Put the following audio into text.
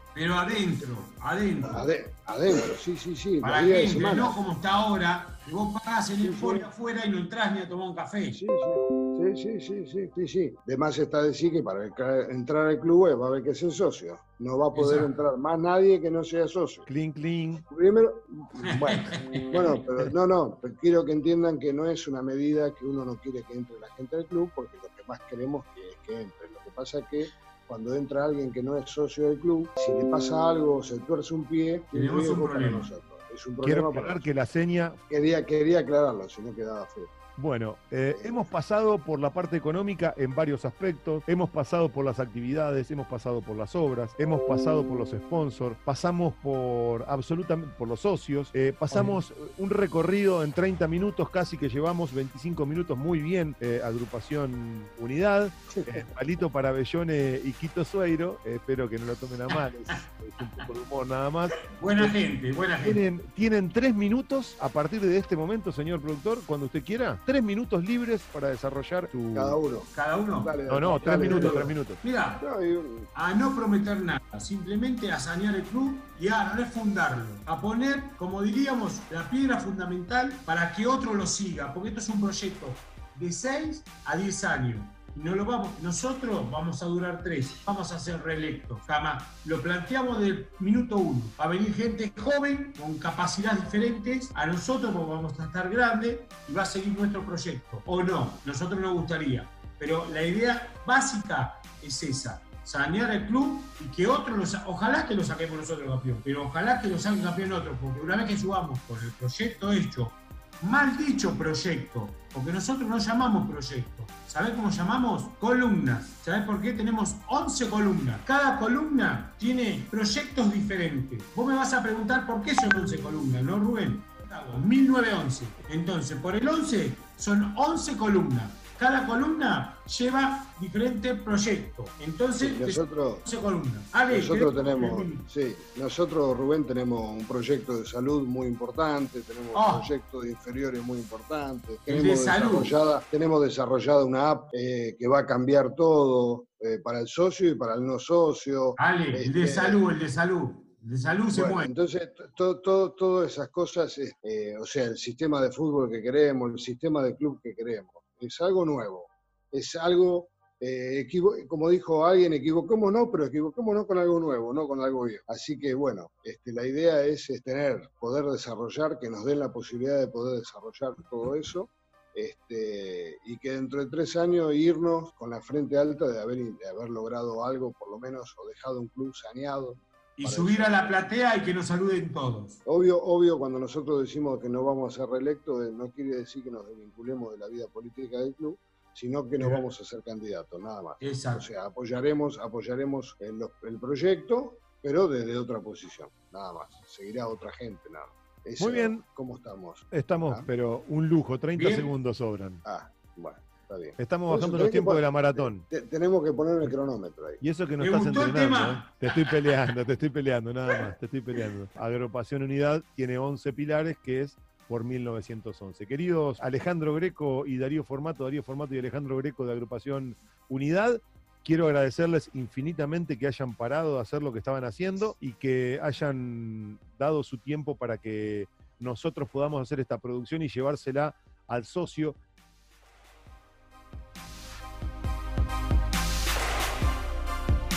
Pero adentro, adentro. Ade adentro, sí, sí, sí. Para que entre, no como está ahora, que vos pagás el informe sí, afuera y no entras ni a tomar un café. Sí, sí, sí, sí, sí, sí, sí. Además está decir que para entrar al club va a haber que ser socio. No va a poder Exacto. entrar más nadie que no sea socio. Clean, clean. Primero, bueno, bueno, pero no, no, pero quiero que entiendan que no es una medida que uno no quiere que entre la gente del club, porque lo que más queremos es que entre. Lo que pasa es que cuando entra alguien que no es socio del club, si le pasa algo o se tuerce un pie, tenemos un problema. Nosotros. Es un problema Quiero aclarar que la seña. Quería, quería aclararlo, si no quedaba feo. Bueno, eh, hemos pasado por la parte económica en varios aspectos, hemos pasado por las actividades, hemos pasado por las obras, hemos pasado por los sponsors, pasamos por absolutamente por los socios, eh, pasamos un recorrido en 30 minutos, casi que llevamos 25 minutos muy bien, eh, agrupación Unidad, palito para Bellone y Quito Sueiro, espero que no lo tomen a mal, es, es, un poco de humor nada más. Buena gente, buena gente. Tienen, tienen tres minutos a partir de este momento, señor productor, cuando usted quiera tres minutos libres para desarrollar tu. Cada uno. Cada uno. Dale, no, no, tres dale, minutos, dale. tres minutos. Mira, a no prometer nada, simplemente a sanear el club y a refundarlo, a poner, como diríamos, la piedra fundamental para que otro lo siga, porque esto es un proyecto de 6 a 10 años. No lo vamos, nosotros vamos a durar tres, vamos a ser reelectos, jamás. Lo planteamos del minuto uno. Va a venir gente joven, con capacidades diferentes, a nosotros vamos a estar grandes y va a seguir nuestro proyecto. O no, nosotros nos gustaría. Pero la idea básica es esa, sanear el club y que otro lo ojalá que lo saquemos nosotros campeón, pero ojalá que lo saque campeón otro, porque una vez que subamos con el proyecto hecho, mal dicho proyecto, porque nosotros no llamamos proyecto, ¿sabés cómo llamamos? Columnas. ¿Sabés por qué? Tenemos 11 columnas. Cada columna tiene proyectos diferentes. Vos me vas a preguntar por qué son 11 columnas, ¿no, Rubén? 1911. Entonces, por el 11 son 11 columnas cada columna lleva diferente proyecto. Entonces, sí, nosotros, 11 columnas. Ale, nosotros tenemos, sí, nosotros, Rubén, tenemos un proyecto de salud muy importante, tenemos oh. un proyecto de inferiores muy importante, tenemos, de desarrollada, tenemos desarrollada una app eh, que va a cambiar todo eh, para el socio y para el no socio. Ale, este, el de salud, el de salud. De salud se Bueno, muere. entonces, to- to- todas esas cosas, eh, o sea, el sistema de fútbol que queremos, el sistema de club que queremos, es algo nuevo, es algo, eh, como dijo alguien, equivoquémonos, pero equivoquémonos con algo nuevo, no con algo viejo. Así que bueno, este, la idea es, es tener, poder desarrollar, que nos den la posibilidad de poder desarrollar todo eso. Este, y que dentro de tres años irnos con la frente alta de haber, de haber logrado algo, por lo menos, o dejado un club saneado, Y para subir eso. a la platea y que nos saluden todos. Obvio, obvio, cuando nosotros decimos que no vamos a ser reelectos, eh, no quiere decir que nos desvinculemos de la vida política del club, sino que no Ajá. vamos a ser candidatos, nada más. O Exacto. sea, apoyaremos, apoyaremos el, los- el proyecto, pero desde otra posición, nada más. Seguirá otra gente, nada más. Eso, Muy bien. ¿Cómo estamos? Estamos, Ah. pero un lujo, 30 Bien. segundos sobran. Ah, bueno, está bien. Estamos eso bajando los tiempos de la maratón. Te- tenemos que poner el cronómetro ahí. Y eso que no ¿Te estás entrenando. ¿eh? Te estoy peleando, te estoy peleando, nada más, te estoy peleando. Agrupación Unidad tiene 11 pilares, que es por 1911. Queridos Alejandro Greco y Darío Formato, Darío Formato y Alejandro Greco de Agrupación Unidad, quiero agradecerles infinitamente que hayan parado de hacer lo que estaban haciendo y que hayan dado su tiempo para que nosotros podamos hacer esta producción y llevársela al socio